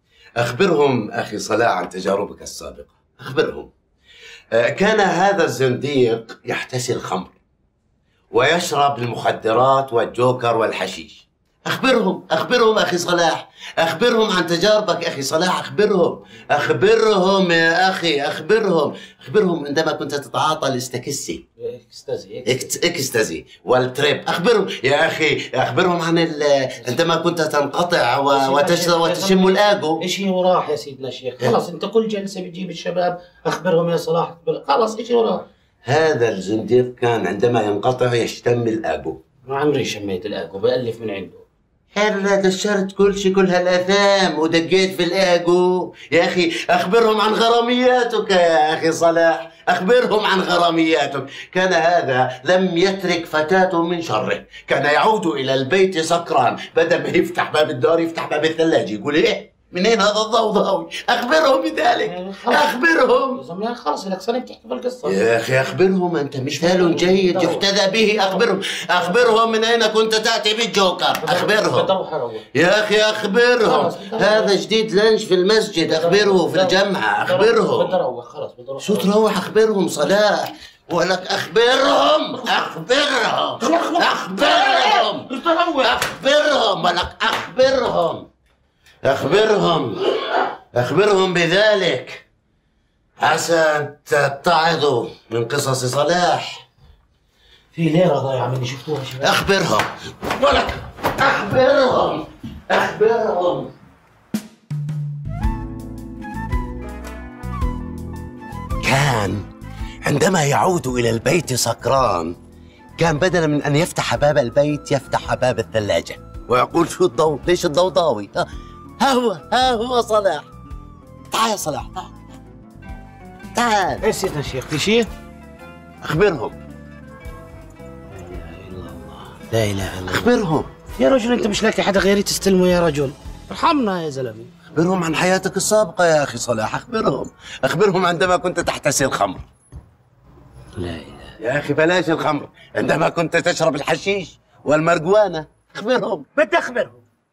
أخبرهم أخي صلاح عن تجاربك السابقة. أخبرهم. آه، كان هذا الزنديق يحتسي الخمر ويشرب المخدرات والجوكر والحشيش. أخبرهم أخبرهم أخي صلاح. أخبرهم عن تجاربك أخي صلاح. أخبرهم. أخبرهم يا أخي أخبرهم. أخبرهم عندما كنت تتعاطى الاستكسي إكستازي إكت- إكستازي. والتريب. أخبرهم يا أخي أخبرهم عن ال- عندما كنت تنقطع و- وتشم الآجو. هي وراح يا سيدنا الشيخ؟ خلاص أنت كل جلسة بتجيب الشباب أخبرهم يا صلاح خلاص إيش وراح؟ هذا الزنديق كان عندما ينقطع يشتم الآجو. ما عمري شميت الاكو بألف من عنده. هلا دشرت كل شي كل هالاثام ودقيت في الأجو؟ يا أخي أخبرهم عن غرامياتك يا أخي صلاح. أخبرهم عن غرامياتك. كان هذا لم يترك فتاة من شره. كان يعود إلى البيت سكران. بدل ما يفتح باب الدار يفتح باب الثلاجة. يقول إيه؟ منين هذا الضوضاوي أخبرهم بذلك. أخبرهم. يا خلاص لك سنة بتحكي بالقصة يا أخي أخبرهم. أنت مثال جيد يحتذى به. أخبرهم. أخبرهم من أين كنت تأتي بالجوكر. بدي أخبرهم. يا أخي أخبرهم. بدي. هذا جديد لانش في المسجد. أخبره في الجامعة. بدي اخبرهم أروح خلاص بدي أروح شو تروح؟ أخبرهم صلاح. ولك أخبرهم. أخبرهم. أخبرهم. أخبرهم. ولك أخبرهم. أخبرهم. أخبرهم بذلك. عسى ان تتعظوا من قصص صلاح. في ليرة ضايعة مني شفتوها شباب؟ أخبرهم. ولك أخبرهم. أخبرهم. كان عندما يعود إلى البيت سكران كان بدلا من أن يفتح باب البيت يفتح باب الثلاجة. ويقول شو الضوء؟ ليش الضوضاوي ها هو ها هو صلاح. تعال يا صلاح تعال. تعال. إيش سيدنا الشيخ في شيء؟ أخبرهم. لا إله إلا الله. أخبرهم. يا رجل أنت مش لاقي حدا غيري تستلمه يا رجل؟ ارحمنا يا زلمة. أخبرهم عن حياتك السابقة يا أخي صلاح أخبرهم. أخبرهم عندما كنت تحتسي الخمر. لا إله. يا أخي بلاش الخمر. عندما كنت تشرب الحشيش والمرجوانة أخبرهم. بدي اخبرهم